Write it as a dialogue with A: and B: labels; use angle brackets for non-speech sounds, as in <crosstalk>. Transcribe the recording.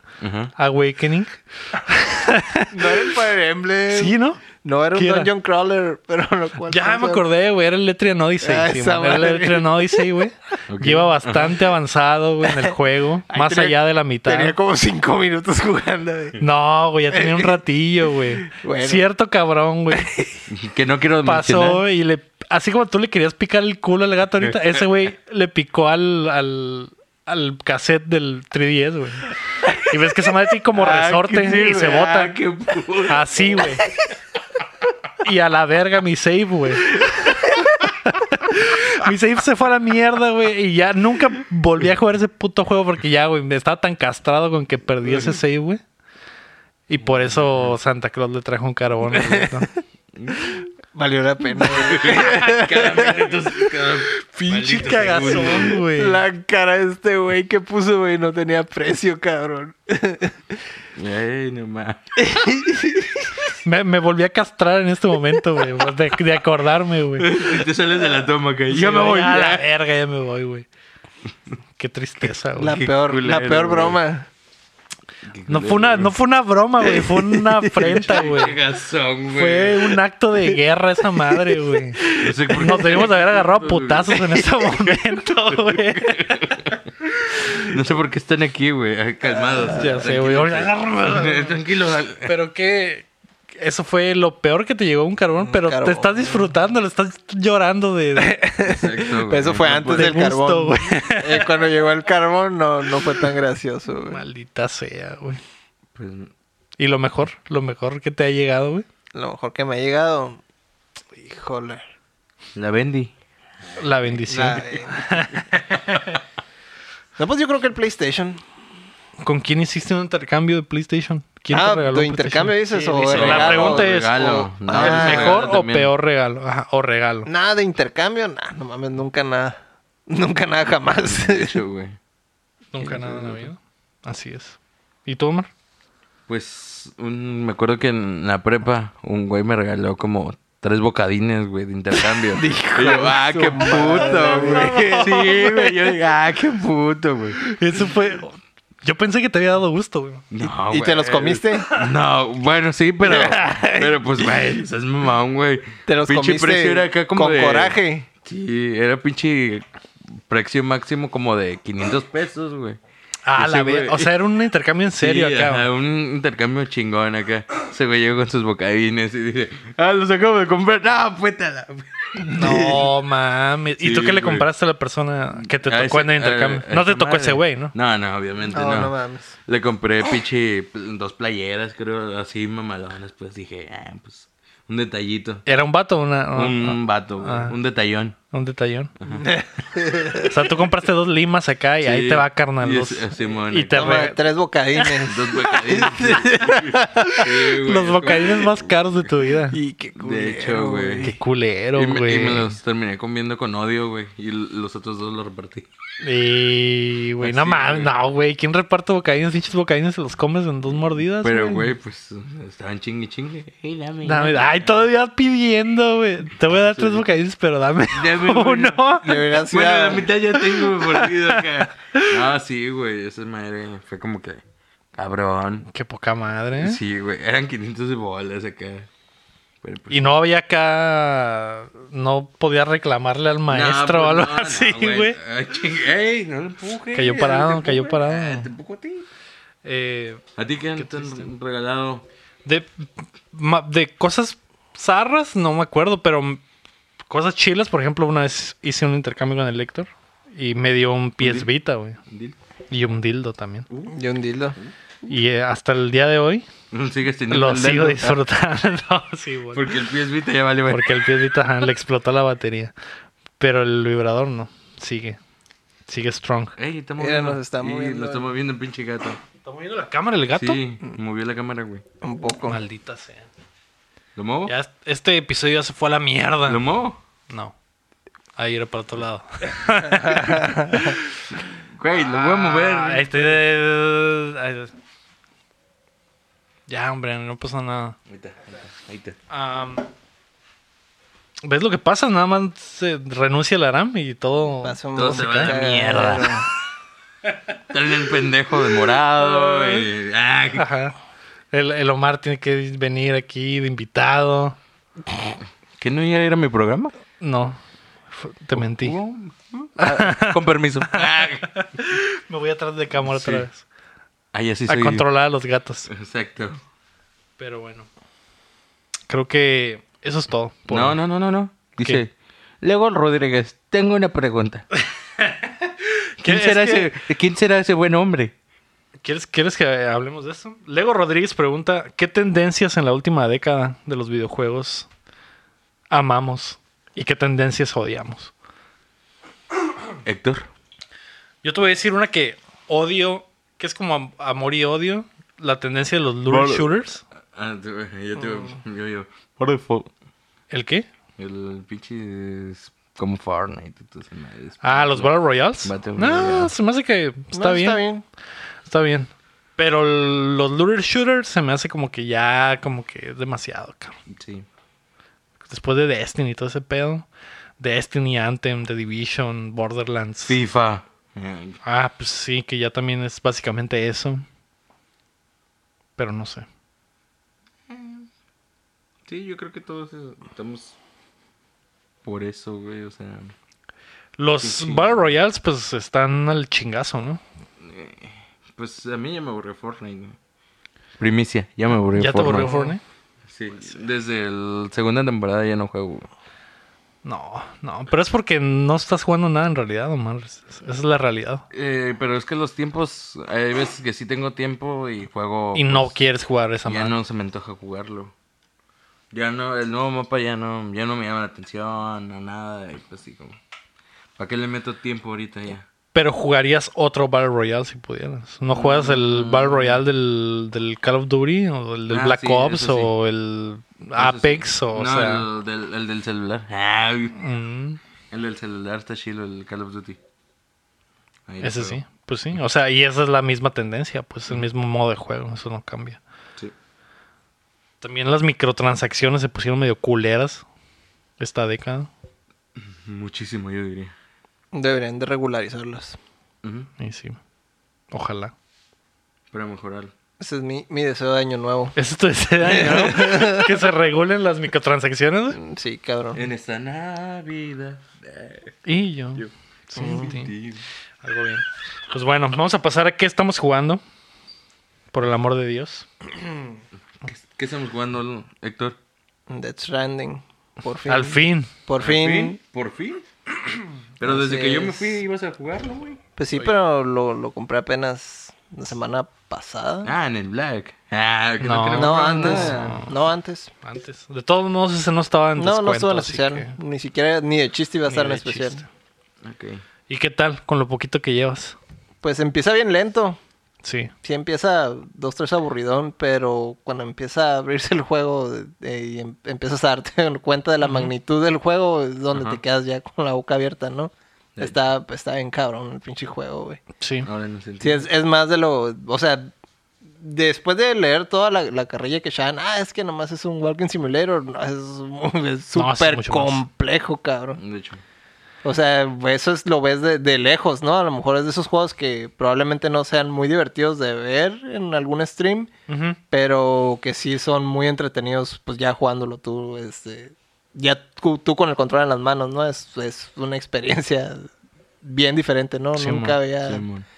A: Ajá.
B: Awakening.
C: No era el Fire Emblem.
B: Sí, ¿no?
C: No era un
B: ¿Qué era?
C: Dungeon Crawler, pero no Eh, cuál
B: Ya
C: cosa.
B: me acordé, güey, era el Letrian
C: Ah,
B: Odyssey. sí,
C: esa
B: man, era el
C: madre.
B: Letrian Odyssey,
C: <laughs>
B: güey.
A: Ok.
B: Lleva bastante avanzado, güey, en el juego,
C: Ahí
B: más
C: tenía-
B: allá de la mitad.
C: Tenía como cinco minutos jugando, güey.
B: No, güey, ya tenía
C: <laughs>
B: un ratillo, güey.
C: Bueno.
B: Cierto cabrón, güey.
A: Que no quiero mencionar.
B: pasó y le así como tú le querías picar el culo al gato ahorita, ese güey le picó al, al, al cassette del 3DS, güey. Y ves que esa madre tiene como
A: Ah,
B: resorte
A: que sí,
B: y se
A: güey.
B: bota.
A: Ah, qué puto.
B: Así,
A: <laughs>
B: güey. Y a la verga mi save, güey. <laughs> Mi save se fue a la mierda, güey. Y ya nunca volví a jugar ese puto juego porque ya, güey, me estaba tan castrado con que perdí ese save, güey. Y por eso Santa Claus le trajo un carbón. güey, ¿no?
C: Valió la pena, güey.
A: Cada minuto- cada
B: Pinche
A: maldito segundo.
B: cagazón, güey.
C: La cara de este güey que puso, güey, no tenía precio, cabrón.
A: Ey, no mames.
B: Me, me volví a castrar en este momento, güey. De, de acordarme, güey.
A: Te sales de la toma, que yo
B: Sí,
A: me voy.
B: A la
A: ya.
B: verga, ya me voy, güey. Qué tristeza, güey.
C: La
A: Qué
C: peor, la
A: culero,
C: peor
A: güey.
C: broma.
B: No fue, una, no fue una broma, güey. Fue una afrenta, güey.
A: Cagazón, güey.
B: Fue un acto de guerra esa madre, güey.
A: No sé por qué.
B: Nos debimos de haber agarrado
A: <laughs>
B: a putazos en ese momento, güey.
A: No sé por qué están aquí, güey. ah, Calmados.
B: Ya sé, güey.
A: Tranquilos.
B: Agárrame.
A: <laughs> Tranquilos. al-
B: Pero que eso fue lo peor que te llegó un carbón, pero te
C: carbón.
B: estás disfrutando, lo estás llorando de, de,
A: <laughs> Exacto,
C: Pero
A: güey. Pues,
C: eso fue
A: No
C: antes
B: de
A: puede-
C: del
B: gusto,
C: carbón.
B: güey.
C: <laughs> Eh, cuando llegó el carbón, no, no fue tan gracioso, güey.
B: Maldita sea, güey.
A: pues,
B: Y lo mejor, lo mejor que te ha llegado, güey.
C: Lo mejor que me ha llegado. Híjole.
A: la vendí.
B: La bendición.
C: La de- No, pues yo creo que el PlayStation.
B: ¿Con quién hiciste un intercambio de PlayStation? ¿Quién
C: Ah,
B: un
C: ¿de intercambio
B: PlayStation?
C: dices o de
B: sí.
C: regalo?
B: La pregunta es,
A: Regalo.
C: o-
A: No,
C: ah,
B: ¿El
C: el
B: mejor
A: regalo
B: o
A: también.
B: peor regalo? Ajá, o regalo.
C: Nada de intercambio, nada, no mames, nunca nada. <laughs> Nunca nada jamás.
A: <laughs> De hecho, güey.
B: Nunca nada en la vida. Así es. ¿Y tú, Omar?
A: Pues un- me acuerdo que en la prepa un güey me regaló como tres bocadines, güey, de intercambio.
B: <laughs>
A: y yo, ah, qué puto, güey. <laughs> Sí, güey. Yo dije, ah, qué puto, güey.
B: Eso fue... Yo pensé que te había dado gusto, güey.
A: No,
C: ¿Y te
A: güey.
C: los comiste?
A: No, bueno,
C: <laughs>
A: sí, pero. pero pues, güey, es mamón, güey.
C: Te los
A: pinche
C: comiste
A: precio era acá como
C: con
A: de-
C: coraje.
A: Sí, era pinche precio máximo como de 500 pesos, güey.
B: Ah,
A: Ese
B: la
A: güey-
B: ve- O sea, era un intercambio en serio
A: Sí,
B: acá.
A: ajá,
B: güey.
A: un intercambio chingón acá. Ese güey llegó con sus bocadines y dice, ah, los acabo de comprar. Ah, puétala.
B: No mames. ¿Y
A: Sí,
B: tú qué le
A: güey.
B: compraste a la persona que te
A: A
B: tocó
A: Ah, ese-
B: en el intercambio?
A: a- a
B: no te
A: esa
B: tocó
A: madre.
B: ese güey, ¿no?
A: No, no, obviamente
C: No,
A: no.
C: no mames.
A: Le compré pinche pl- dos playeras, creo, así mamalones. Pues dije, ah, pues un detallito.
B: ¿Era un vato o una...?
A: Un vato, güey,
B: Ah.
A: un detallón.
B: Un detallón. o sea, tú compraste dos limas acá y ahí
A: Sí.
B: te va, carnal.
A: Y
B: los-
A: es- Simón,
B: y te
A: acá.
C: Toma,
B: re-
C: tres bocadines.
A: <laughs> Dos bocadines. Sí, güey,
B: los
A: es
B: bocadines
A: como-
B: más caros de tu
A: <laughs>
B: vida.
C: y qué culero,
A: De hecho, güey.
B: Qué culero,
A: Y me, y
B: güey.
A: me los terminé comiendo con odio, güey. Y l- los otros dos los repartí.
B: Y, güey, no
A: Así,
B: mames,
A: güey.
B: no, güey. ¿Quién reparte bocadines? Hinchos bocadines se los comes en dos mordidas.
A: Pero, güey, pues estaban chingue chingue. Ey, dame.
B: Dame- ay, todavía pidiendo, güey. Te voy a dar tres bocadines, pero dame,
A: <laughs>
B: <laughs>
A: Dame
B: uno.
A: uno.
C: Deberías ir
A: Bueno,
C: a-
A: la mitad ya tengo <laughs> perdido acá. No, sí, güey. Esa madre fue como que. Cabrón.
B: Qué poca madre. ¿eh?
A: Sí, güey. Eran 500 de bolas acá. Pero, pues,
B: Y no había acá. No podía reclamarle al maestro
A: No,
B: o
A: pues,
B: algo
A: no, no,
B: así, güey.
A: Ay, chingue- Ey, no lo empuje.
B: Cayó parado, cayó parado.
A: Ah, Te empujo a ti.
B: Eh,
A: ¿A ti qué, te han regalado?
B: de, ma- de cosas zarras, no me acuerdo, pero m- cosas chilas. Por ejemplo, una vez hice un intercambio con el Lector y me dio un pies
A: dil-
B: Vita, güey.
A: Dil.
B: Y un dildo también.
C: Y un dildo.
B: Y eh, hasta el día de hoy
A: Sigues teniendo
B: lo
A: el Ah.
B: sigo
A: dedo?
B: disfrutando. <laughs>
A: <laughs>
B: sí, güey.
A: Porque el PS Vita ya vale, güey.
B: Porque el pies Vita ajá, le explotó la batería. Pero el vibrador no. Sigue. Sigue strong.
A: Ey, está
C: Mira,
A: moviendo.
C: nos está
A: Sí,
C: moviendo.
A: Lo está moviendo el pinche gato.
B: ¿Está moviendo la cámara el gato?
A: Sí, movió la cámara, güey.
C: Un poco.
B: Maldita sea.
A: ¿Lo muevo?
B: Ya est- este episodio ya se fue a la mierda.
A: Oh. ¿Lo muevo?
B: No. Ahí era para otro
A: <laughs>
B: lado.
A: Güey, lo voy a
B: Ah,
A: mover.
B: estoy de- ay, Ya, hombre, no pasa nada.
A: Ahí está, ahí está.
B: Am, ¿Ves lo que pasa? Nada más se renuncia el Aram y todo.
C: Pasa
A: Todo se va a la
C: música.
B: mierda.
A: Traen el pendejo de morado. güey. Ah, qué-
B: Ajá. El, el Omar tiene que venir aquí de invitado.
A: ¿Que no ya era mi programa? Oh.
B: No, fu- te mentí.
A: Ah, Con permiso. Ah,
B: Me voy atrás de cámara otra
A: Sí.
B: vez.
A: Ahí así
B: a
A: Ah, soy yo.
B: controlar a los gatos.
A: Exacto.
B: Pero bueno. Creo que eso es todo. por
A: No,
B: hoy.
A: no, no, no, no. Dice, Lego Rodríguez, tengo una <laughs> pregunta. ¿Quién
B: Es
A: será,
B: que-
A: ese, ¿Quién será ese buen hombre?
B: ¿Quieres, ¿Quieres que hablemos de eso? Lego Rodríguez pregunta, ¿qué tendencias en la última década de los videojuegos amamos y qué tendencias odiamos?
A: Héctor.
B: Yo te voy a decir una que odio, que es como am- amor y odio, la tendencia de los lure
A: Brother.
B: shooters.
A: Ah, tú- yo te yo, yo. What the fuck?
B: ¿El qué?
A: El pinche es como Fortnite. Entonces, madre, es-
B: Ah, los Battle Royales.
A: Battle
B: no,
A: Royale.
B: se me hace que está,
C: No,
B: bien,
C: Está bien.
B: Está bien. Pero el- los lure shooters se me hace como que ya, como que es demasiado, cabrón.
A: Sí.
B: Después de Destiny y todo ese pedo. Destiny, Anthem, The Division, Borderlands.
A: FIFA.
B: Ah, pues sí, que ya también es básicamente eso. Pero no sé.
A: Sí, yo creo que todos estamos por eso, güey. O sea,
B: Los
A: Sí, sí.
B: Battle Royales, pues están al chingazo, ¿no?
A: pues a mí ya me aburrió Fortnite. güey. Primicia, ya me aburrió
B: ¿Ya te aburrió
A: Fortnite.
B: Fortnite?
A: Sí, desde la segunda temporada ya no juego. güey.
B: No, no. Pero es porque no estás jugando nada en realidad, Omar. Es- Esa es la realidad.
A: Eh, pero es que los tiempos, hay veces que sí tengo tiempo y juego. pues,
B: Y no quieres jugar esa
A: Ya
B: madre.
A: no se me antoja jugarlo. Ya no, el nuevo mapa ya no, ya no me llama la atención, no nada, y pues así como. ¿Para qué le meto tiempo ahorita ya?
B: Pero jugarías otro Battle Royale si pudieras. ¿No juegas el Battle Royale del, del Call of Duty? ¿O el del
A: Mm. Ah,
B: Black
A: sí,
B: Ops?
A: eso sí.
B: ¿O el
A: Entonces,
B: Ah, Apex? O,
A: no,
B: sea...
A: el, del, el del celular. Ay,
B: Mm,
A: el del celular está chido, el Call of Duty. Ahí lo
B: ese
A: juego. Mm.
B: sí, pues sí. O sea, y esa es la misma tendencia, pues el mismo modo de juego, eso no cambia.
A: Sí.
B: También las microtransacciones se pusieron medio culeras esta década.
A: Muchísimo, yo diría.
C: Deberían de regularizarlos.
A: Ujú,
B: Y sí, ojalá.
A: Para mejorar.
C: Ese es mi, mi deseo de año nuevo.
B: Eso
A: <laughs>
B: te desea, ¿no? que se regulen las microtransacciones. güey.
C: Sí, cabrón.
A: En esta Navidad. eh,
B: Y yo.
A: Yo. Mm.
B: Sí, sí.
A: tío.
B: Algo bien. Pues bueno, vamos a pasar a qué estamos jugando. Por el amor de Dios.
A: ¿Qué, qué estamos jugando, Héctor?
C: Death Stranding. Por fin.
B: Al fin.
C: Por fin.
A: ¿Por fin?
C: <clears throat>
A: Pero desde
C: Así
A: que yo me
C: es.
A: fui ibas a jugarlo, güey.
C: Pues sí, pero lo, lo compré apenas La semana pasada.
A: Ah, en el Black. Ah, que no,
B: No.
A: queremos
C: no,
A: nada.
C: antes. No, antes.
B: Antes. De todos modos, ese no estaba en
C: No, no estuvo
B: descuento,
C: en
B: así
C: especial.
B: que-
C: Ni siquiera, ni de chiste iba a
B: ni
C: estar en
B: de
C: especial.
B: chiste.
A: Ok.
B: ¿Y qué tal con lo poquito que llevas?
C: Pues empieza bien lento.
B: Sí.
C: Sí empieza dos, tres aburridón, pero cuando empieza a abrirse el juego eh, y em- empiezas a darte <laughs> cuenta de la magnitud del juego, es donde
A: Ajá.
C: te quedas ya con la boca abierta, ¿no?
A: De
C: Está, está bien cabrón el pinche juego, güey.
B: Sí.
A: Ahora no sé.
C: Sí, es, es más de lo. O sea, después de leer toda la, la carrilla que echaban, ah, es que nomás es un Walking Simulator. no, es muy- es
B: No, es
C: súper
B: mucho más.
C: complejo, cabrón.
A: De hecho.
C: O sea, eso es, lo ves de, de lejos, ¿no? A lo mejor es de esos juegos que probablemente no sean muy divertidos de ver en algún stream,
B: Ujú.
C: pero que sí son muy entretenidos, pues ya jugándolo tú, este. Ya tú, tú con el control en las manos, ¿no? Es, es una experiencia bien diferente, ¿no?
B: Simón,
C: Nunca había
A: Simón.